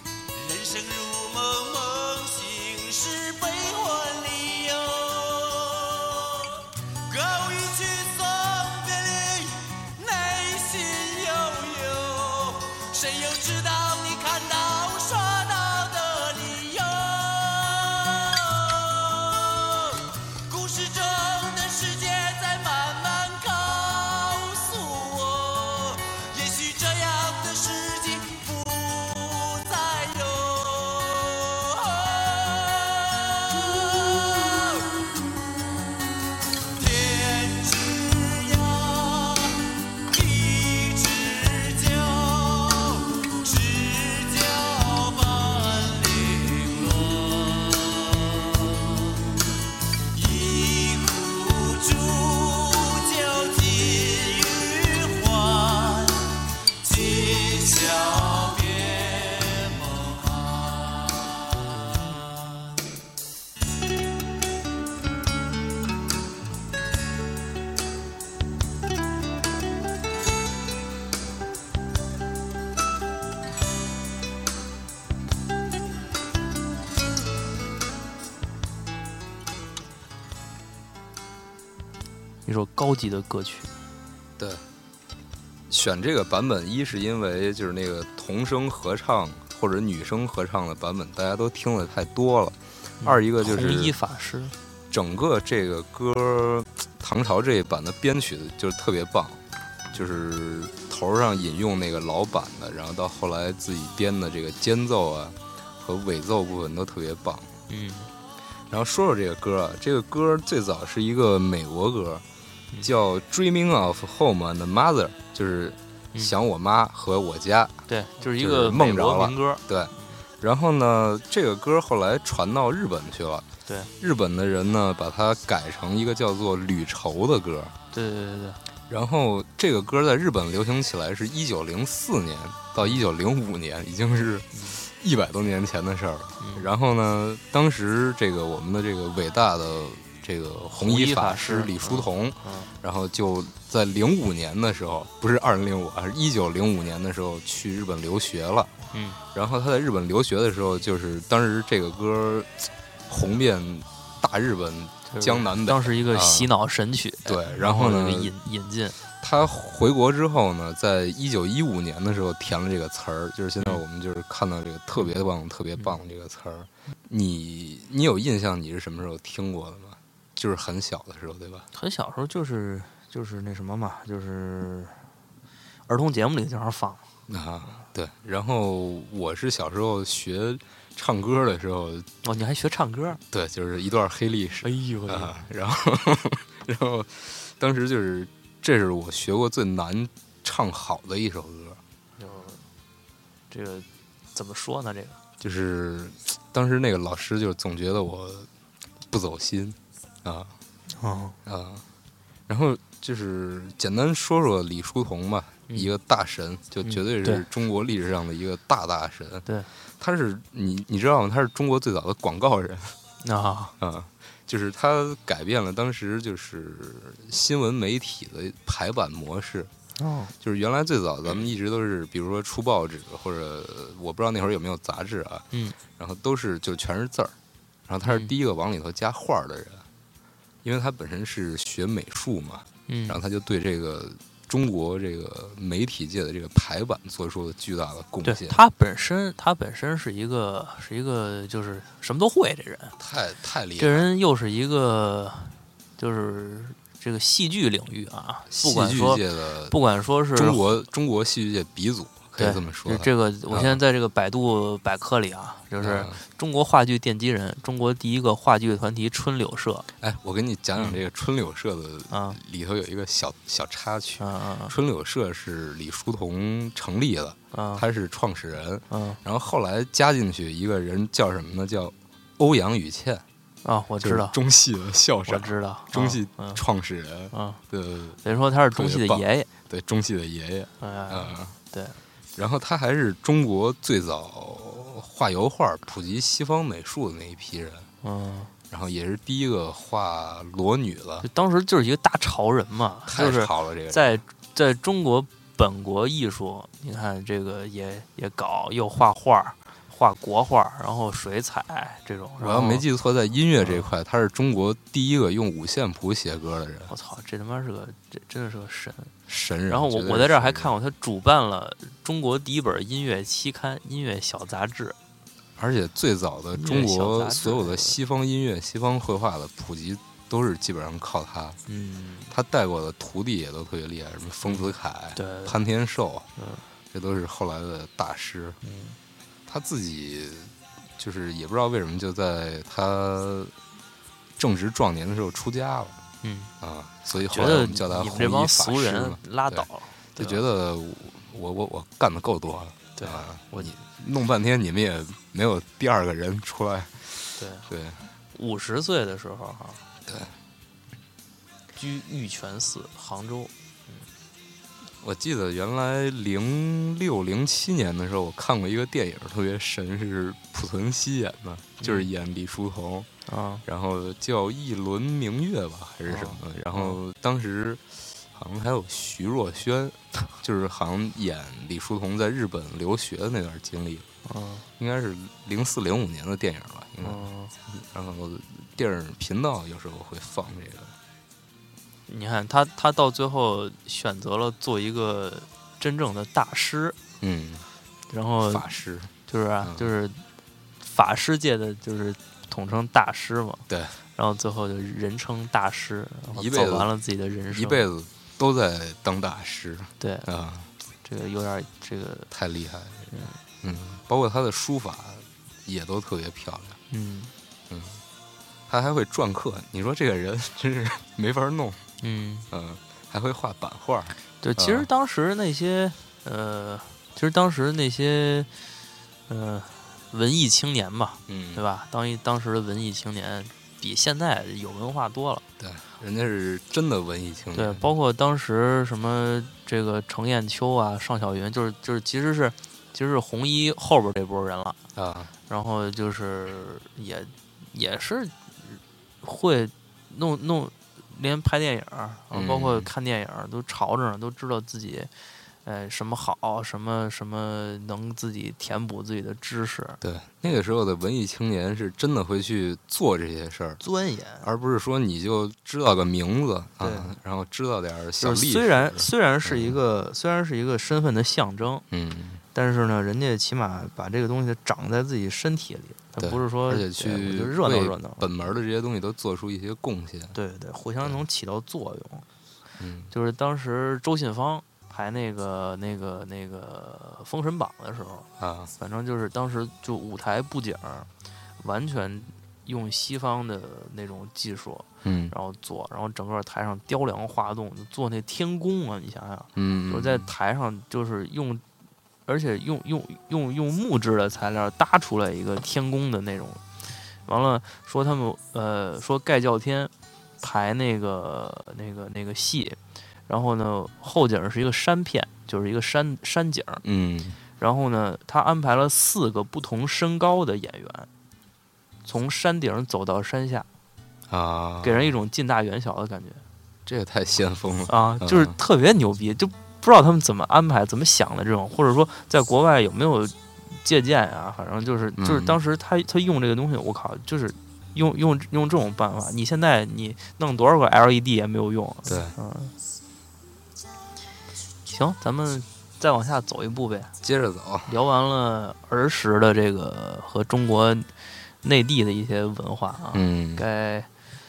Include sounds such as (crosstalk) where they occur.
人生如梦，梦醒是悲欢离忧。歌舞一曲送别离，内心悠悠，谁又知道你看到说到的理由？故事中的世界在慢慢告诉我，也许这样一首高级的歌曲。选这个版本，一是因为就是那个童声合唱或者女声合唱的版本，大家都听的太多了；嗯二一个就红衣是法师，整个这个歌唐朝这一版的编曲就是特别棒，就是头上引用那个老版的，然后到后来自己编的这个间奏啊和尾奏部分都特别棒。嗯然后说说这个歌啊，这个歌最早是一个美国歌，嗯叫《Dreaming of Home and Mother》，就是嗯想我妈和我家。对，就是一就个是梦美国着了民歌。对，然后呢，这个歌后来传到日本去了。对，日本的人呢，把它改成一个叫做《旅愁》的歌。对对对对，然后这个歌在日本流行起来是一九零四年到一九零五年，已经是一百多年前的事儿了。嗯然后呢，当时这个我们的这个伟大的这个红红衣衣法法师师李叔同，嗯然后就在零五年的时候，不是二零零五，而是一九零五年的时候去日本留学了。嗯，然后他在日本留学的时候，就是当时这个歌嘖红遍大日本，就是江南北当时一个啊洗脑神曲。对然然后就呢给引引进，他回国之后呢，在一九一五年的时候填了这个词儿，就是现在我们就是看到这个特别棒、特别棒这个词儿。你你有印象你是什么时候听过的吗？就是很小的时候，对吧？很小时候就是就是那什么嘛，就是儿童节目里经常放。啊，对。然后我是小时候学唱歌的时候，哦，你还学唱歌？对，就是一段黑历史。哎呦我啊，然后 (laughs) 然后当时就是这是我学过最难唱好的一首歌，就这个怎么说呢？这个就是当时那个老师就总觉得我不走心啊哦，啊，然后就是简单说说李叔同吧。嗯一个大神，就绝对对是中国历史上的一个大大神。对，他是你你知道吗？他是中国最早的广告人。啊，啊，就是他改变了当时就是新闻媒体的排版模式，哦，就是原来最早咱们一直都是，比如说出报纸或者我不知道那会儿有没有杂志啊，嗯，然后都是就全是字儿，然后他是嗯第一个往里头加画儿的人，因为他本身是学美术嘛，嗯，然后他就对这个。中国这个媒体界的这个排版做出了巨大的贡对献，他本身，他本身是一个是一个就是什么都会这人，太太厉害这了。人又是一个就是这个戏剧领域啊，不戏管剧说界的不管说是中国中国戏剧界鼻祖，可对以这么说这他。这个我现在在这个百度百科里啊，就是嗯中国话剧奠基人，中国第一个话剧团体春柳社，哎，我给你讲讲这个春柳社的嗯啊里头有一个小小插曲。嗯嗯春柳社是李叔同成立的，嗯他是创始人，嗯然后后来加进去一个人叫什么呢？叫欧阳予倩，啊，我我知道，中戏的校我长，知道，中戏啊嗯创始人，啊，对对对等于说他是中戏特别的棒爷爷，对，中戏的爷爷哎，啊。对，然后他还是中国最早画油画、普及西方美术的那一批人，嗯，然后也是第一个画裸女的就，当时就是一个大潮人嘛，太就是潮了这个人。在在中国本国艺术，你看这个也也搞，又画画，画国画，然后水彩这种。我然要后没，记错，在音啊乐这一块，他是中国第一个用五线谱写歌的人，我操，这他妈是个这真的是个神。神人。然后我绝嗯对是我在这儿还神人看，过他主办了中国第一本音乐期刊《音乐小杂志》。而且最早的中音乐小杂国志所有的西方音乐、西方绘画的普及，都是基本上靠他。嗯，他带过的徒弟也都特别厉害，什么丰子恺、对，潘天寿，嗯这都是后来的大师。嗯他自己就是也不知道为什么，就在他正值壮年的时候出家了嗯，啊，所以后觉来我得们叫他你们红这帮衣法俗师人嘛。拉对倒了，就对觉吧得我我我我干的够多了，对啊，我你弄半天你们也没有第二个人出来，对对，五十岁的时候哈、对，居玉泉寺杭州。我记得原来零六零七年的时候，我看过一个电影特别神，是濮存昕演的，就是演李叔同，啊，然后叫《一轮明月》吧还是什么，然后当时。好像还有徐若瑄， (laughs) 就是好像演李叔同在日本留学的那段经历，嗯应该是零四零五年的电影吧，应该。嗯，然后电影频道有时候会放这个。你看他他到最后选择了做一个真正的大师，嗯，然后法师，就是啊，嗯就是法师界的就是统称大师嘛。对。然后最后就人称大师，然后一辈走子完了自己的人生。一辈子都在当大师对，啊，这个有点这个，太厉害了，嗯，包括他的书法也都特别漂亮，嗯他还会篆刻，你说这个人真是没法弄，嗯，嗯，还会画版画，对。其实当时那些呃，其实当时那些呃文艺青年吧，嗯对？吧？当一当时的文艺青年比现在有文化多了。对，人家是真的文艺青年，对，包括当时什么这个程砚秋啊、尚小云，就是就是其实是其实是红衣后边这波人了，啊，然后就是也也是会弄弄，连拍电影儿，啊嗯包括看电影儿都朝着呢，都知道自己。呃，什么好，什么什么能自己填补自己的知识，对，那个时候的文艺青年是真的会去做这些事儿，钻研。而不是说你就知道个名字对啊，然后知道点儿小就是历史。虽然虽然是一个、虽然是一个身份的象征，嗯，但是呢，人家起码把这个东西长在自己身体里，他对不是说而且对我去就热闹为热闹，本门儿的这些东西都做出一些贡献。对对对，互相能起到作用。嗯，就是当时周信芳排那个那个那个《封神榜》的时候，啊，反正就是当时就舞台布景儿完全用西方的那种技术，嗯然后做，然后整个台上雕梁画栋，就做那天宫啊，你想想。嗯，就是在台上就是用，而且用用用用木质的材料搭出来一个天宫的那种。完了说他们呃说盖叫天排那个那个那个戏，然后呢后景是一个山片，就是一个山山景儿。嗯然后呢他安排了四个不同身高的演员，从山顶走到山下，啊，给人一种近大远小的感觉。这也太先锋了。啊，就是嗯特别牛逼，就不知道他们怎么安排、怎么想的这种，或者说在国外有没有借鉴啊？反正就是就是嗯当时他他用这个东西，我靠，就是用用用这种办法，你现在你弄多少个 LED 也没有用。对， (laughs) 嗯，行，咱们再往下走一步呗，接着走，聊完了儿时的这个和中国内地的一些文化啊，嗯，该